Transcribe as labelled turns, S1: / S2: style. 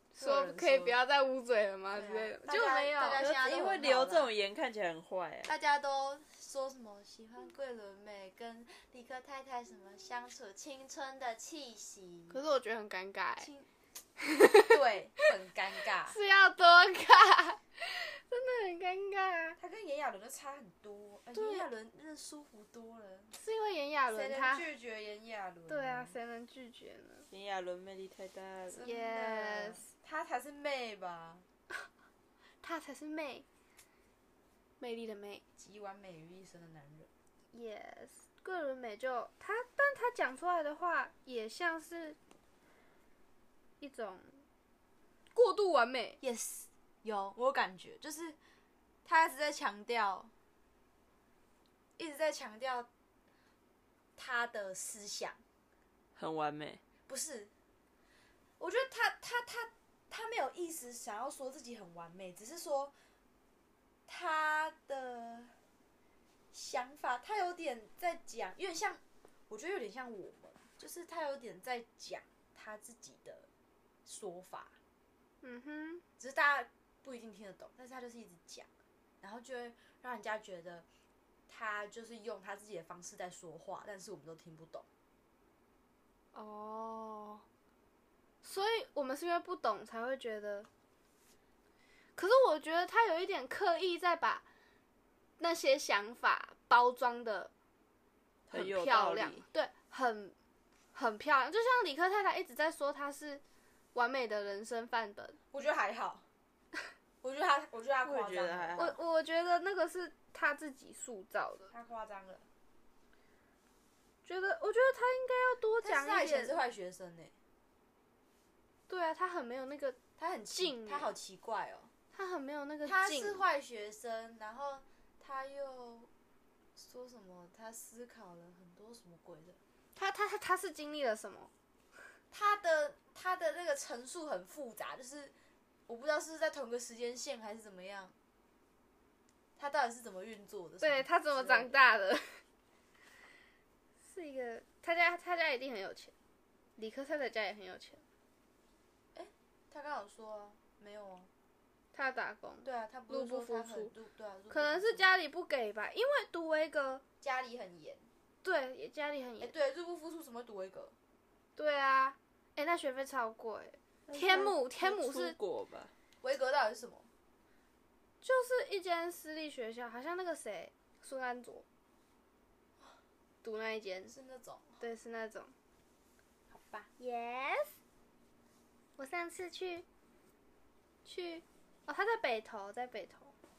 S1: 说可以不。要再捂嘴了吗
S2: 对啊
S1: 之类的，
S2: 大
S1: 就
S2: 家
S1: 没有。
S2: 大家现在都
S3: 因为
S2: 很好
S3: 留
S2: 啦
S3: 这种言看起来很坏哎、
S2: 大家都说什么喜欢桂纶镁跟理科太太什么相处青春的气息，
S1: 可是我觉得很尴尬、欸，
S2: 青对很尴尬。
S1: 是要多尬，真的很尴尬、啊。
S2: 他跟炎亚纶就差很多，呃
S1: 对
S2: 炎亚纶真的舒服多了。
S1: 是因为炎亚
S2: 谁
S1: 纶
S2: 能
S1: 他，
S2: 拒绝炎亚纶？
S1: 对啊，谁能拒绝呢？
S3: 炎亚纶魅力太大了，
S2: 真的
S1: Yes
S2: 他才是妹吧？
S1: 他才是魅，魅力的魅。
S2: 集完美于一身的男人，
S1: Yes，桂纶镁就他，但他讲出来的话也像是一种过度完美。
S2: yes，有我有感觉，就是他一直在强调，一直在强调他的思想，
S3: 很完美。
S2: 不是，我觉得他他他他没有意思想要说自己很完美，只是说他的想法，他有点在讲，有点像，我觉得有点像我们，就是他有点在讲他自己的说法，
S1: 嗯哼，
S2: 只是大家不一定听得懂，但是他就是一直讲，然后就会让人家觉得他就是用他自己的方式在说话，但是我们都听不懂。
S1: 哦，所以我们是因为不懂才会觉得。可是我觉得他有一点刻意在把那些想法包装的
S3: 很有
S1: 漂
S3: 道
S1: 亮
S3: 理，
S1: 对，很很漂亮。就像理科太太一直在说她是完美的人生范本，
S2: 我觉得还好，我觉得他，我觉得他夸
S3: 我也觉
S2: 张
S3: 得还
S2: 了，
S3: 好
S1: 我我觉得那个是她自己塑造的。
S2: 他夸张了。
S1: 觉得我觉得她应该要多
S2: 但是他
S1: 讲
S2: 以
S1: 一
S2: 前是
S1: 点，
S2: 坏学生呢、欸
S1: 对啊，她很没有那个，
S2: 他很
S1: 近
S2: 他好奇怪哦、
S1: 她很没有那个
S2: 他
S1: 劲
S2: 是。坏学生，然后他又说什么？他思考了很多什么鬼的？
S1: 她她她她是经历了什么？
S2: 他的他的那个陈述很复杂，就是我不知道是在同个时间线还是怎么样，他到底是怎么运作的？
S1: 对她怎么长
S2: 大？
S1: 大的？ 是一个，她家她家一定很有钱，理科太太家也很有钱，
S2: 他刚好说啊，没有啊，
S1: 她打工，
S2: 对啊，他不是
S1: 入不
S2: 说他
S1: 敷
S2: 很
S1: 出
S2: 入对啊，入不
S1: 可能
S2: 敷
S1: 是
S2: 出
S1: 家里不给吧，因为读维格，
S2: 家里很严。
S1: 对，也家里很
S2: 哎、
S1: 严，
S2: 对，入不敷出什么读一个？
S1: 对啊，哎、那学费超贵，天母天母是
S3: 出国吧？
S2: 维格到底是什么？
S1: 就是一间私立学校，好像那个谁孙安卓读那一间，
S2: 是那种
S1: 对，是那种。
S2: 好吧？
S1: Yes，我上次去去哦，他在北投，在北投，